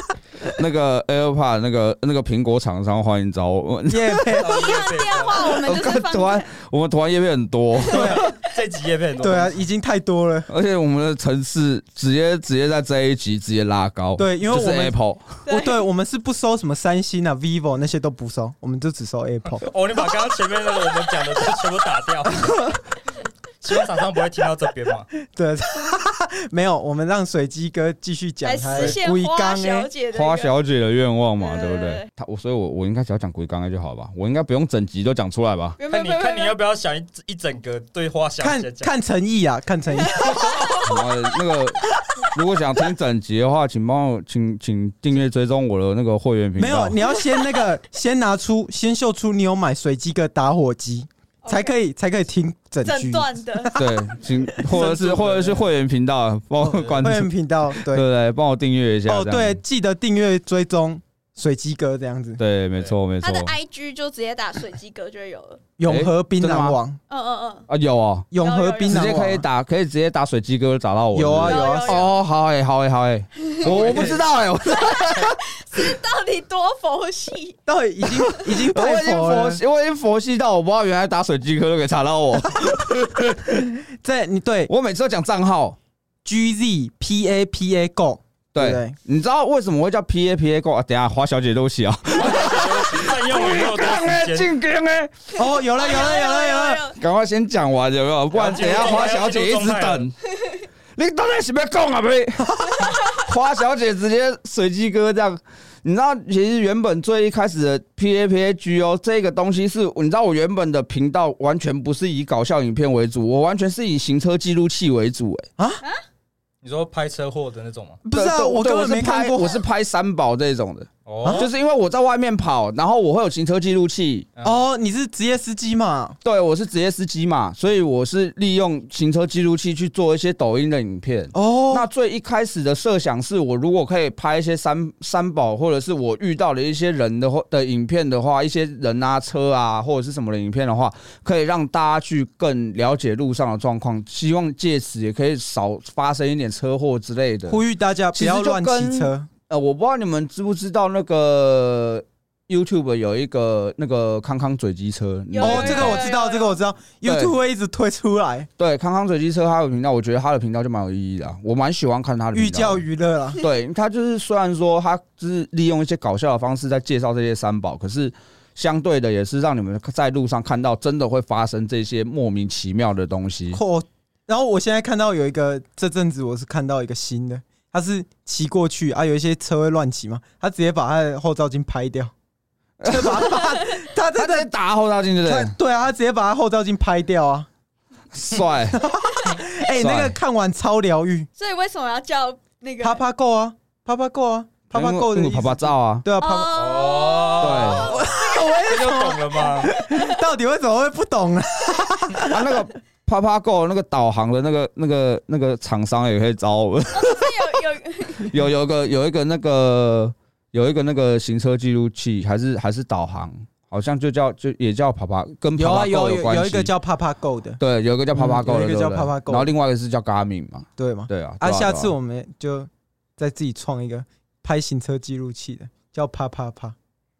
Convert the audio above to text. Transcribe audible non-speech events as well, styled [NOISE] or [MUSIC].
那个 AirPod 那个那个苹果厂商欢迎找我。耶配一样电话我们就是放 [LAUGHS] 突然在，我们突然页面很多， [LAUGHS] 这集叶片 [LAUGHS] 对啊，，已经太多了。而且我们的层次直接直接在这一集直接拉高。对因为就是我们 Apple 我哦对我们是不收什么三星啊、vivo 那些都不收，我们就只收 Apple。哦，你把刚刚前面那个我们讲的都全部打掉，希望厂商不会听到这边 [LAUGHS] 嘛？对， [LAUGHS] 没有，我们让水鸡哥继续讲来他实的现龟花缸小哎。姐的一个花小姐的愿望嘛，对对不对对对？她我所以我，我应该只要讲鬼刚刚就好吧，我应该不用整集都讲出来 [LAUGHS] 吧？没有，没有看你没有看你没要有不要想一一整个对花小看姐讲，看诚意啊，看诚意。然后那个，如果想听整集的话，请帮我，请请订阅追踪我的那个会员频道。没有，你要先那 [LAUGHS] 个，先拿出，先秀出你有买水鸡哥打火机，才可以才可以听整诊句。断 [LAUGHS] 的，对，请或者是或者是会员频道帮我关注会，员频道对对不对？帮我订阅一下。哦这样对，记得订阅追踪水鸡哥这样子。对，没错没他错的。IG 就直接打水鸡哥就会有了。永和槟真的吗榔王，嗯嗯嗯，啊，有哦，永和槟直榔王接可以打，可以直接打水鸡哥找到我。有啊是不是有有啊，哦，好哎，好哎，好哎， [LAUGHS] 我我不知道哎，我到底多佛系？到底已经已经我已太经佛佛了。系，我已经佛系到我不知道原来打水鸡哥都可以查到 [LAUGHS] 我。在你对我每次都讲账号， G Z P A P A Go，对对不对，你知道为什么会叫 P A P A 过啊？等一下华小姐对不起啊， [LAUGHS] 占用我又多 [LAUGHS] 时间。进坑哎，哦，有了有了有了有了，了！赶快先讲完有没有？不然等一下华小姐一直等。你到底是要讲啊呗？花小姐直接随机哥这样，你知道，其实原本最一开始的 P A P A G O 这个东西是，你知道我原本的频道完全不是以搞笑影片为主，我完全是以行车记录器为主、欸。你说拍车祸的那种吗？不是对啊，对我根对本没是拍看过，我是拍三宝这种的。哦，就是因为我在外面跑，然后我会有行车记录器，哦，你是职业司机嘛？对我是职业司机嘛，所以我是利用行车记录器去做一些抖音的影片。哦，那最一开始的设想是我如果可以拍一些三三宝，或者是我遇到的一些人的话的影片的话，一些人啊、车啊，或者是什么的影片的话，可以让大家去更了解路上的状况，希望借此也可以少发生一点车祸之类的。呼吁大家不要乱其实骑就跟车。呃，我不知道你们知不知道那个 YouTube 有一个那个康康嘴机车，你有们哦，这个我知道，这个我知道对，YouTube 会一直推出来，对康康嘴机车他的频道，我觉得他的频道就蛮有意义的啊、我蛮喜欢看他的频道寓教于乐 [LAUGHS] 啦。对他就是虽然说他就是利用一些搞笑的方式在介绍这些三宝，可是相对的也是让你们在路上看到真的会发生这些莫名其妙的东西。嚯！然后我现在看到有一个，这阵子我是看到一个新的，他是骑过去啊，有一些车会乱骑嘛，他直接把他的后照镜拍掉，就把他 [LAUGHS] 他他真在的打后照镜，对不他对？对啊，他直接把他后照镜拍掉啊！帅，哎，帅那个看完超疗愈， [LAUGHS] 所以为什么要叫那个啪啪够啊，啪啪够啊，啪啪够的意啪啪思，照啊，对啊，啪啪哦，对。这就懂了吗？到底为什么会不懂呢？啊，那个啪啪 Go 那个导航的那个那个那个厂商也可以找我 [LAUGHS] 们，哦是有 [LAUGHS] 有有有个有一个那个有一个那个行车记录器，还是还是导航，好像就叫就也叫啪啪，跟啪有啪啊 Go 有关有系。有一个叫啪啪够的，对，有一个叫啪啪 Go 嗯的，有一个叫对不对 Papago 然后另外一个是叫 Garmin 嘛，对吗？对啊。啊，对下次对我们就再自己创一个拍行车记录器的，叫啪啪啪，